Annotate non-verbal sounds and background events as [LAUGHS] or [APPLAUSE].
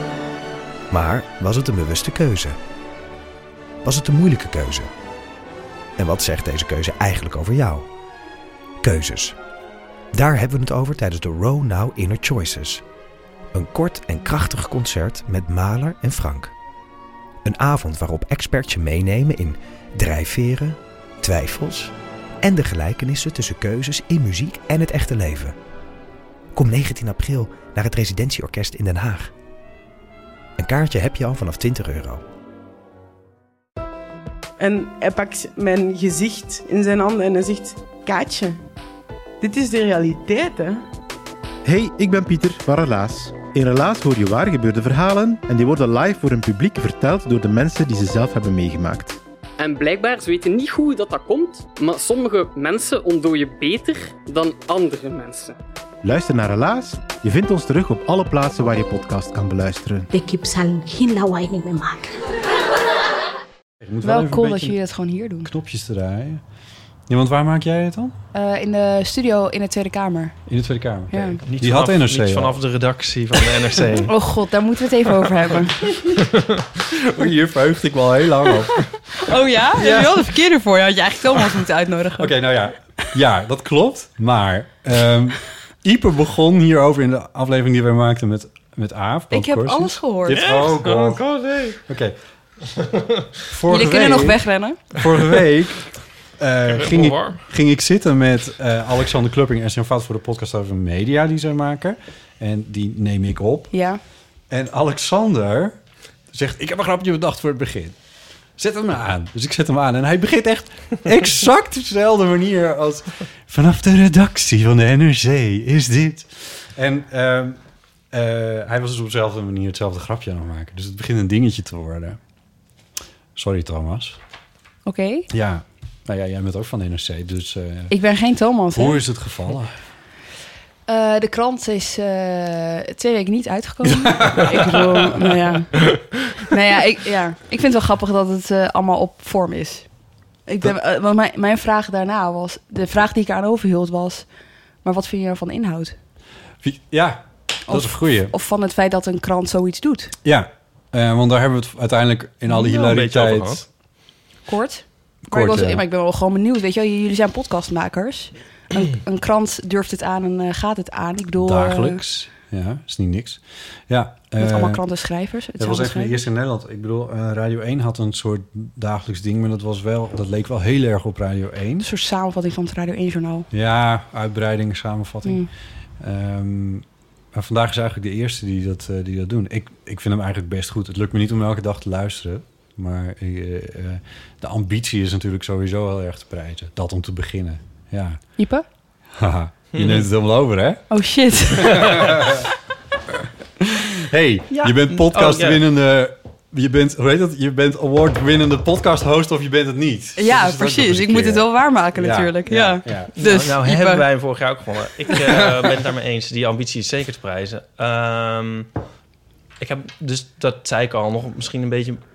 Maar was het een bewuste keuze? Was het een moeilijke keuze? En wat zegt deze keuze eigenlijk over jou? Keuzes. Daar hebben we het over tijdens de Row Now Inner Choices. Een kort en krachtig concert met Maler en Frank. Een avond waarop experts je meenemen in drijfveren, twijfels en de gelijkenissen tussen keuzes in muziek en het echte leven. Kom 19 april naar het Residentieorkest in Den Haag. Een kaartje heb je al vanaf 20 euro. En hij pakt mijn gezicht in zijn handen en hij zegt: Kaatje, dit is de realiteit, hè? Hey, ik ben Pieter van Relaas. In Relaas hoor je waar gebeurde verhalen en die worden live voor een publiek verteld door de mensen die ze zelf hebben meegemaakt. En blijkbaar, ze weten niet goed hoe dat, dat komt, maar sommige mensen ontdooien beter dan andere mensen. Luister naar Relaas. Je vindt ons terug op alle plaatsen waar je podcast kan beluisteren. De kip zal geen lawaai niet meer maken. Ik moet wel Wel even cool een dat beetje jullie dat gewoon hier doen. knopjes draaien. Ja, want waar maak jij het dan? Eh, in de studio in de Tweede Kamer. In de Tweede Kamer. Ja. Niet Die vanaf, had NRC Niet al. vanaf de redactie van de [LAUGHS] NRC. Oh god, daar moeten we het even over [LAUGHS] hebben. Hier verheugde ik me al heel lang op. Oké, Oh ja? Je had de verkeerde voor je. Had je eigenlijk Thomas moeten uitnodigen. nou ja. Ja, dat klopt. Maar ehm [LAUGHS] Ieper begon hierover in de aflevering die we maakten met, met Aaf. Ik heb Corsi. alles gehoord. Dit, oh god. Oké. nee. [LAUGHS] Vorige Jullie kunnen week- nog wegrennen. Vorige [LAUGHS] week eh, ging, ik, warm. ging ik zitten met eh, Alexander Klupping en zijn fout voor de podcast over media die zij maken. En die neem ik op. Ja. En Alexander zegt: Ik heb een grapje bedacht voor het begin. Zet hem maar aan. Dus ik zet hem aan. En hij begint echt exact dezelfde manier als... Vanaf de redactie van de NRC is dit. En ehm, eh, hij was dus op dezelfde manier hetzelfde grapje aan het maken. Dus het begint een dingetje te worden. Sorry, Thomas. Oké. Ja, nou ja, jij bent ook van de NRC. Dus eh, Ik ben geen Thomas. hè? hoe is het gevallen? Eh, de krant is eh, twee weken niet uitgekomen. [LAUGHS] ik bedoel, nou ja. Nou ja ik, ja, ik vind het wel grappig dat het eh, allemaal op vorm is. Ik ben, eh, want mijn, mijn vraag daarna was... De vraag die ik aan overhield was... Maar wat vind je van de inhoud? Wie- Ja, dat is een goeie. Of van het feit dat een krant zoiets doet? Ja, eh, want daar hebben we het uiteindelijk in alle Nou, een beetje over hilariteit... gehad. Kort. Maar, Kort, ik, was, ja. maar ik ben wel gewoon benieuwd. Weet je, wel, jullie zijn podcastmakers. Een, een krant durft het aan en eh, gaat het aan. Ik bedoel, eh, Dagelijks. Ja, is niet niks. Ja, met eh, allemaal krantenschrijvers. dat was hetzelfde echt van de schrijvers. eerste in Nederland. Ik bedoel, eh, Radio 1 had een soort dagelijks ding, maar dat, was wel, dat leek wel heel erg op Radio 1. Een soort samenvatting van het Radio 1-journaal. Ja, uitbreiding, Mm. samenvatting. Ehm, maar vandaag is eigenlijk de eerste die dat, eh, die dat doen. Ik, ik vind hem eigenlijk best goed. Het lukt me niet om elke dag te luisteren. Maar eh, eh, de ambitie is natuurlijk sowieso heel erg te prijzen. Dat om te beginnen. Ja. [LAUGHS] Ipe? Haha, je neemt het helemaal over, hè? Oh [LAUGHS] shit. Hey, Ja. je bent podcastwinnende. podcastwinnende- Je bent, hoe heet dat? Je bent award-winnende podcast-host of je bent het niet. ja, precies. Ik moet het wel waarmaken natuurlijk. Ja. nou Dus, nou Ipe. hebben wij hem vorig jaar ook gewonnen. Ik eh, ben het daarmee eens. Die ambitie is zeker te prijzen. Ehm, ik heb, dus dat zei ik al, nog misschien een beetje